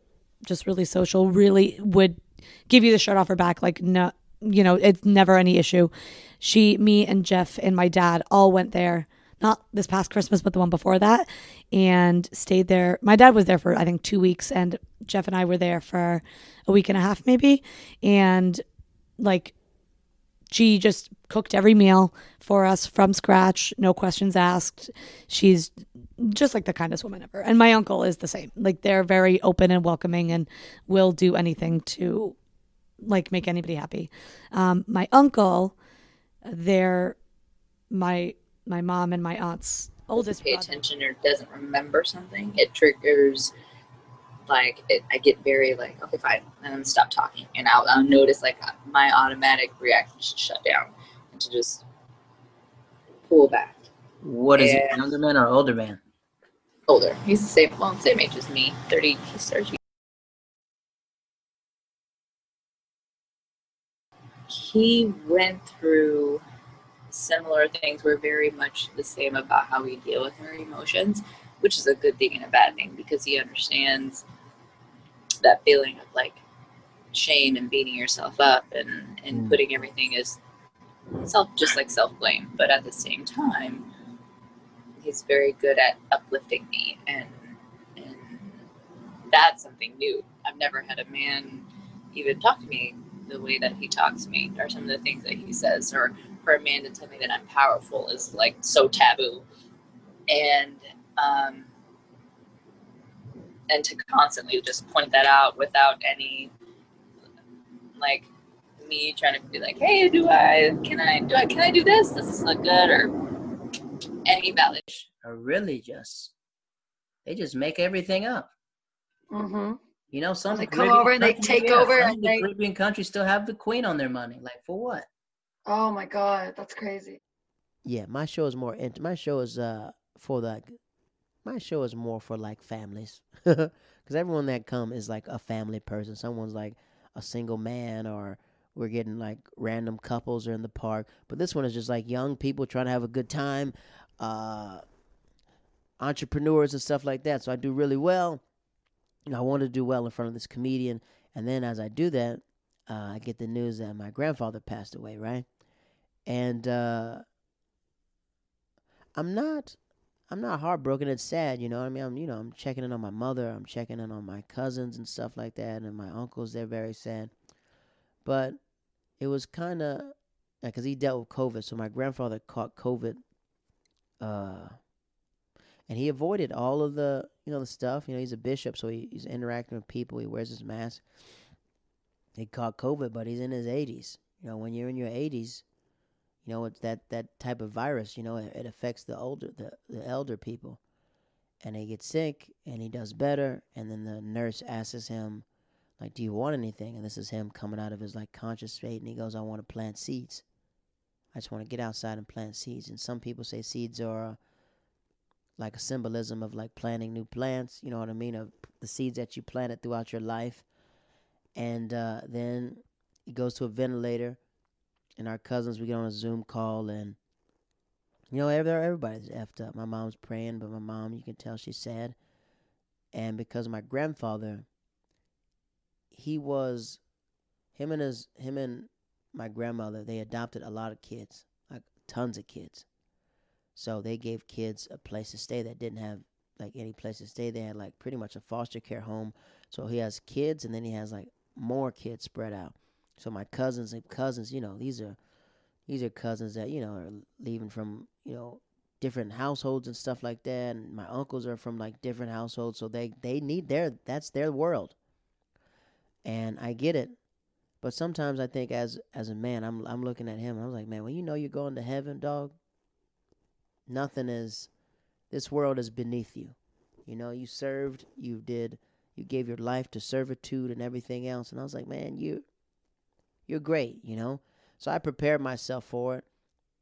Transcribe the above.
just really social, really would give you the shirt off her back. Like, no, you know, it's never any issue. She, me, and Jeff and my dad all went there, not this past Christmas, but the one before that, and stayed there. My dad was there for, I think, two weeks, and Jeff and I were there for a week and a half, maybe. And like, she just cooked every meal for us from scratch, no questions asked. She's just like the kindest woman ever. And my uncle is the same. Like they're very open and welcoming and will do anything to like make anybody happy. Um, my uncle, they're my my mom and my aunt's oldest pay brother. attention or doesn't remember something, it triggers like it, I get very like okay fine, and then stop talking, and I'll, I'll notice like uh, my automatic reaction to shut down and to just pull back. What is it? Younger man or older man? Older, he's the same well same age as me, thirty. He's thirty. He went through similar things. We're very much the same about how we deal with our emotions, which is a good thing and a bad thing because he understands that feeling of like shame and beating yourself up and and Mm. putting everything as self just like self blame. But at the same time, he's very good at uplifting me and and that's something new. I've never had a man even talk to me the way that he talks to me or some of the things that he says or for a man to tell me that I'm powerful is like so taboo. And um and to constantly just point that out without any like me trying to be like, hey, do I can I do I can I do this? Does this look good? Or any validation. Or really just they just make everything up. Mm-hmm. You know, some They come over and they take yeah, over, some and the they- Caribbean countries still have the queen on their money. Like for what? Oh my god, that's crazy. Yeah, my show is more. Int- my show is uh for like, my show is more for like families, because everyone that come is like a family person. Someone's like a single man, or we're getting like random couples are in the park. But this one is just like young people trying to have a good time, uh, entrepreneurs and stuff like that. So I do really well. You know, I want to do well in front of this comedian, and then as I do that, uh, I get the news that my grandfather passed away. Right, and. uh I'm not I'm not heartbroken. It's sad, you know. I mean, I'm you know I'm checking in on my mother. I'm checking in on my cousins and stuff like that, and my uncles. They're very sad, but it was kind of because he dealt with COVID. So my grandfather caught COVID, uh, and he avoided all of the you know the stuff. You know, he's a bishop, so he, he's interacting with people. He wears his mask. He caught COVID, but he's in his 80s. You know, when you're in your 80s, you know it's that that type of virus you know it, it affects the older the, the elder people. And he gets sick and he does better and then the nurse asks him like do you want anything? And this is him coming out of his like conscious state and he goes i want to plant seeds. I just want to get outside and plant seeds. And some people say seeds are uh, like a symbolism of like planting new plants you know what i mean of the seeds that you planted throughout your life. And uh, then he goes to a ventilator and our cousins we get on a Zoom call and you know every- everybody's effed up. My mom's praying, but my mom you can tell she's sad. And because my grandfather, he was him and his him and my grandmother they adopted a lot of kids, like tons of kids. So they gave kids a place to stay that didn't have like any place to stay. They had like pretty much a foster care home. So he has kids and then he has like more kids spread out. So my cousins and cousins, you know, these are these are cousins that you know are leaving from you know different households and stuff like that. And my uncles are from like different households, so they they need their that's their world. And I get it, but sometimes I think as as a man, I'm I'm looking at him. I was like, man, when you know you're going to heaven, dog, nothing is. This world is beneath you. You know, you served, you did, You gave your life to servitude and everything else. And I was like, man, you, you're great, you know. So I prepared myself for it.